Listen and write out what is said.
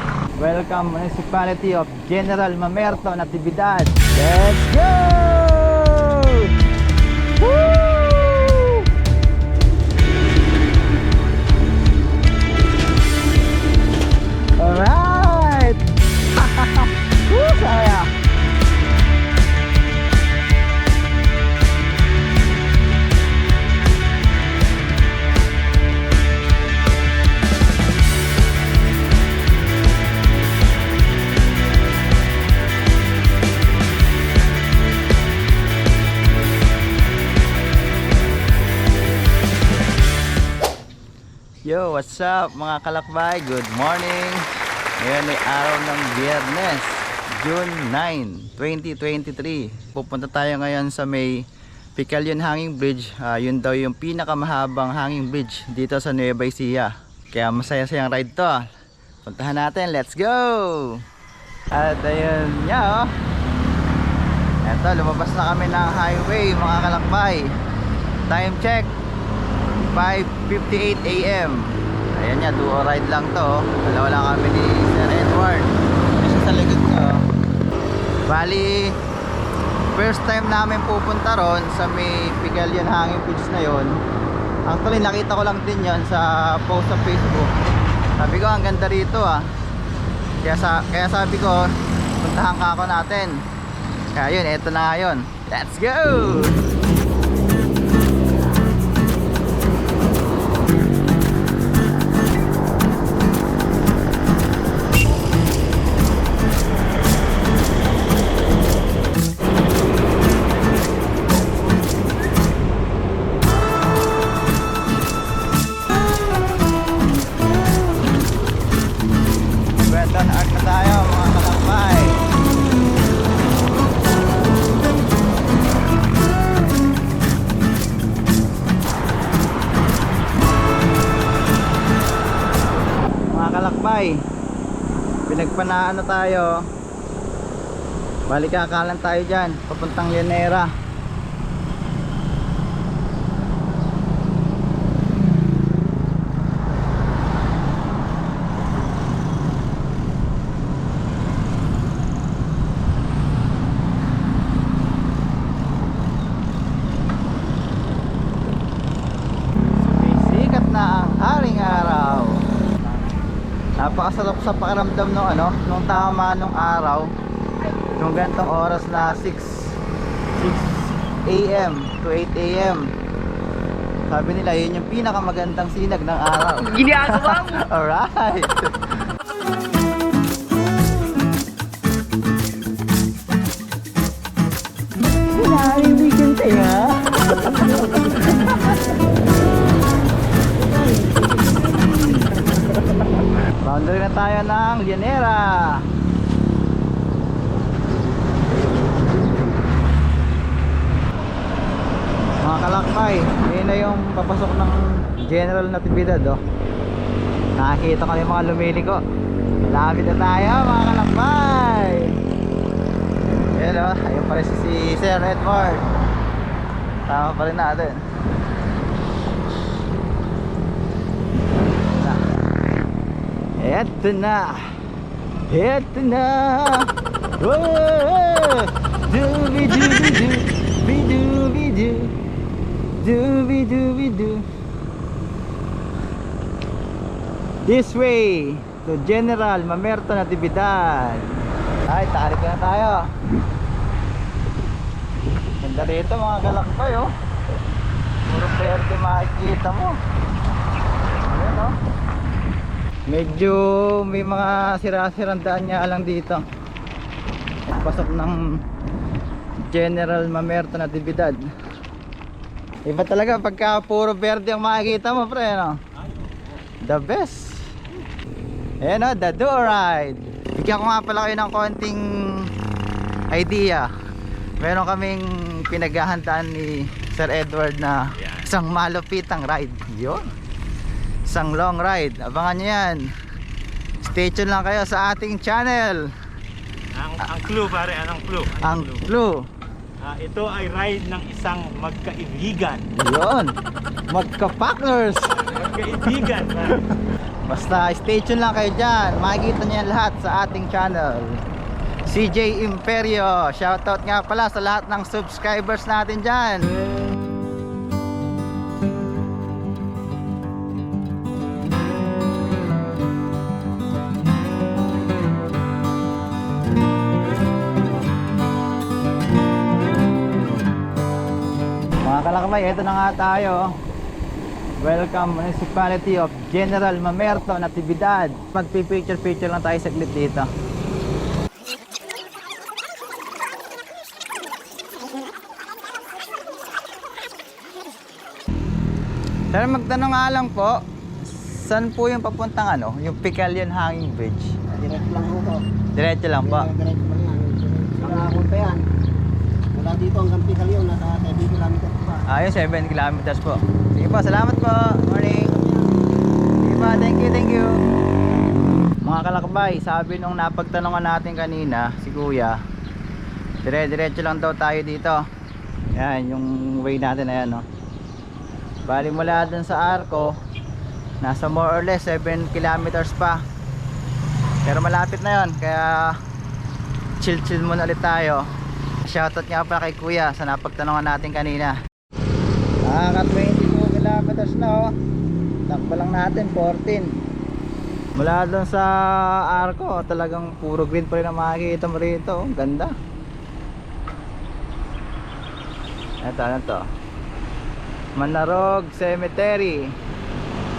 Welcome Municipality of General Mamerto Natividad Let's go! Woo! Alright! Yo, what's up mga kalakbay? Good morning! Ngayon ay araw ng Biyernes, June 9, 2023. Pupunta tayo ngayon sa may Picalion Hanging Bridge. Ah, yun daw yung pinakamahabang hanging bridge dito sa Nueva Ecija. Kaya masaya-sayang ride to. ah. Puntahan natin, let's go! At ayun niya oh. Eto, lumabas na kami ng highway mga kalakbay. Time check, 5.58 a.m. Ayan niya, duo ride lang to. oh. Dalawa lang kami ni Sir Edward. Isa sa likod ko. Bali, first time namin pupunta ron sa may Pigalian Hanging Beach na yon. Actually, nakita ko lang din yon sa post sa Facebook. Sabi ko, ang ganda rito ah. Kaya, sa, kaya sabi ko, puntahan ka ako natin. Kaya yun, eto na yun. Let's go! Na tayo. Balikakalan tayo dyan, papuntang Llanera. Sumisikat na ang haring araw. Napakasarap sa pakiramdam nung ano, nung tama nung araw. Nung gantong oras na 6 6 AM to 8 AM. Sabi nila yun yung pinakamagandang sinag ng araw. Ginagawa mo! Alright. Na tayo ng Llanera. Mga kalakbay, yun na yung papasok ng General Natividad oh. Nakakita ko yung mga lumiliko. Lapit na tayo mga kalakbay. Yan o, ayun pa rin si, si Sir Edward. Tama pa rin natin. Na. Eto na. Eto na. Oh, Dooby dooby doo. Be dooby doo. Dooby dooby doo. This way to General Mamerto Natividad. Ay, tarik na tayo. Ganda rito mga galakbay oh. Puro verde makikita mo. Ayan oh. Medyo may mga sira-sirang daan nga lang dito. Pasok ng General Mamerto Natividad. Iba talaga pagka puro verde ang makikita mo pre no? The best. Ayan o, the do ride. Bigyan ko nga pala kayo ng konting idea. Meron kaming pinaghahandaan ni Sir Edward na isang malupitang ride. Yun. Isang long ride. Abangan nyo yan. Stay tuned lang kayo sa ating channel. Ang, ang clue pare, anong clue? Ang clue. Ah, ito ay ride ng isang magkaibigan. Yun. Magka-partners. Magkaibigan. Basta stay tuned lang kayo dyan. Makikita yan lahat sa ating channel. CJ Imperio. Shoutout nga pala sa lahat ng subscribers natin dyan. Mga kalakbay, ito na nga tayo. Welcome Municipality of General Mamerto, Natividad. Magpipicture-picture lang tayo saglit dito. Sir, magtanong nga lang po, saan po yung papuntang ano? Yung Picalian Hanging Bridge? Direct lang to. Diretso lang po. Direct lang. Nakakon pa yan. Mula dito hanggang Picalion, nasa 7 kilometers. Ayun, 7 kilometers po. Sige po, salamat po. Morning. Sige po, thank you, thank you. Mga kalakbay, sabi nung napagtanongan natin kanina, si Kuya, dire-diretso lang daw tayo dito. Yan, yung way natin na yan, no. Bali mula dun sa Arco, nasa more or less 7 kilometers pa. Pero malapit na yon kaya chill-chill muna ulit tayo. Shoutout nga pa kay Kuya sa napagtanongan natin kanina. Nakaka 22 kilometers na oh. Takbo lang natin 14. Mula doon sa Arco, talagang puro green pa rin ang makikita mo rito. oh. Ganda. Ito, ano to? Manarog Cemetery.